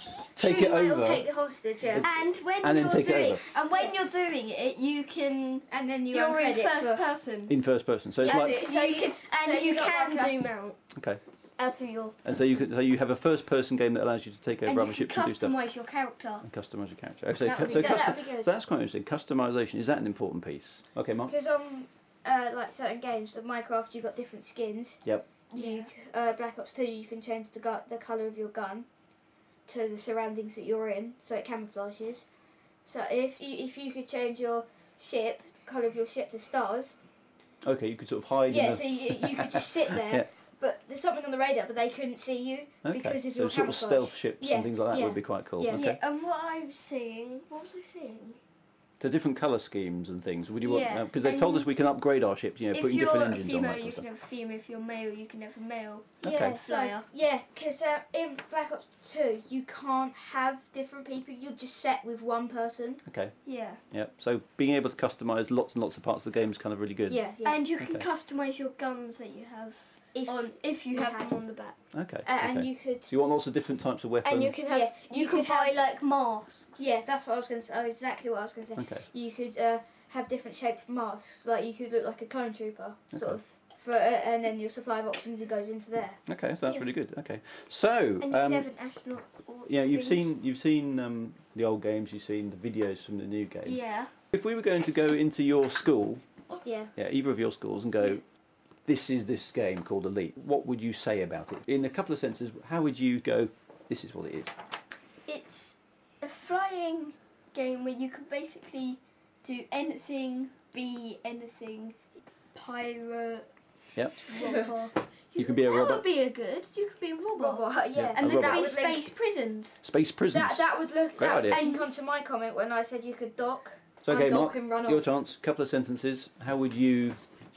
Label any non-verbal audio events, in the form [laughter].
take Shoot it over. Take the hostage, yeah. and when And then you're take it doing over. and when you're doing it, you can And then you you're in first for- person. in first person. So it's Yeah, like so- So you you- can and so you you can zoom out okay, out of your and so you could so you have a first person game that allows you to take over and other you can ships and do stuff. customize your character. And customize your character. Okay, so, That so, custom- That'd be good. so that's quite interesting. Customization is that an important piece? Okay, Mark. Because on uh, like certain games, of Minecraft, you got different skins. Yep. You uh, Black Ops Two, you can change the gu- the color of your gun to the surroundings that you're in, so it camouflages. So if you if you could change your ship color of your ship to stars, Okay, you could sort of hide. yeah, in the, so you, you could just [laughs] sit there. Yeah. But there's something on the radar, but they couldn't see you okay. because of so your sort of stealth ships Yeah, and things like that yeah. would be quite cool. Yeah. Okay. Yeah, and what I was seeing, what was I seeing? So different colour schemes and things. Would you want? Yeah, Because they've told us we can upgrade our ships. You know, if putting you're different a engines on female, that sort you of can stuff. have a female. If you're male, you can have a male. Okay. Yeah, so yeah, because uh, in Black Ops Two, you can't have different people. You're just set with one person. Okay. Yeah. Yeah. So being able to customise lots and lots of parts of the game is kind of really good. Yeah, yeah. And you can Okay. customize your guns that you have If on if you you have have- them on the back. Okay. Uh, and you could So you want lots of different types of weapons. And you can have Yeah, you, you can could buy have- like masks. Yeah, that's what I was going to say. Oh, exactly what I was going to say. Okay. You could uh, have different shaped masks. Like you could look like a clone trooper, sort Okay. of. For, uh, and then your supply of options goes into there. Okay, so that's Yeah. really good. Okay. So. And you um, could have an astronaut. Or yeah, you've thing. seen you've seen um, the old games, you've seen the videos from the new game. Yeah. If we were going to go into your school, Yeah. yeah, either of your schools, and go, this is this game called Elite. What would you say about it? In a couple of senses, how would you go? This is what it is. It's a flying game where you can basically do anything, be anything, pirate, Yep. robber. [laughs] You can be a robot. that would be a good. You could be a robot. Robot, yeah. And A then robot. there be That would link- space prisons. Space prisons. That, that would look. Great that idea. would link onto my comment when I said you could dock. so okay, dock Mark, and run your off. chance. Couple of sentences. How would you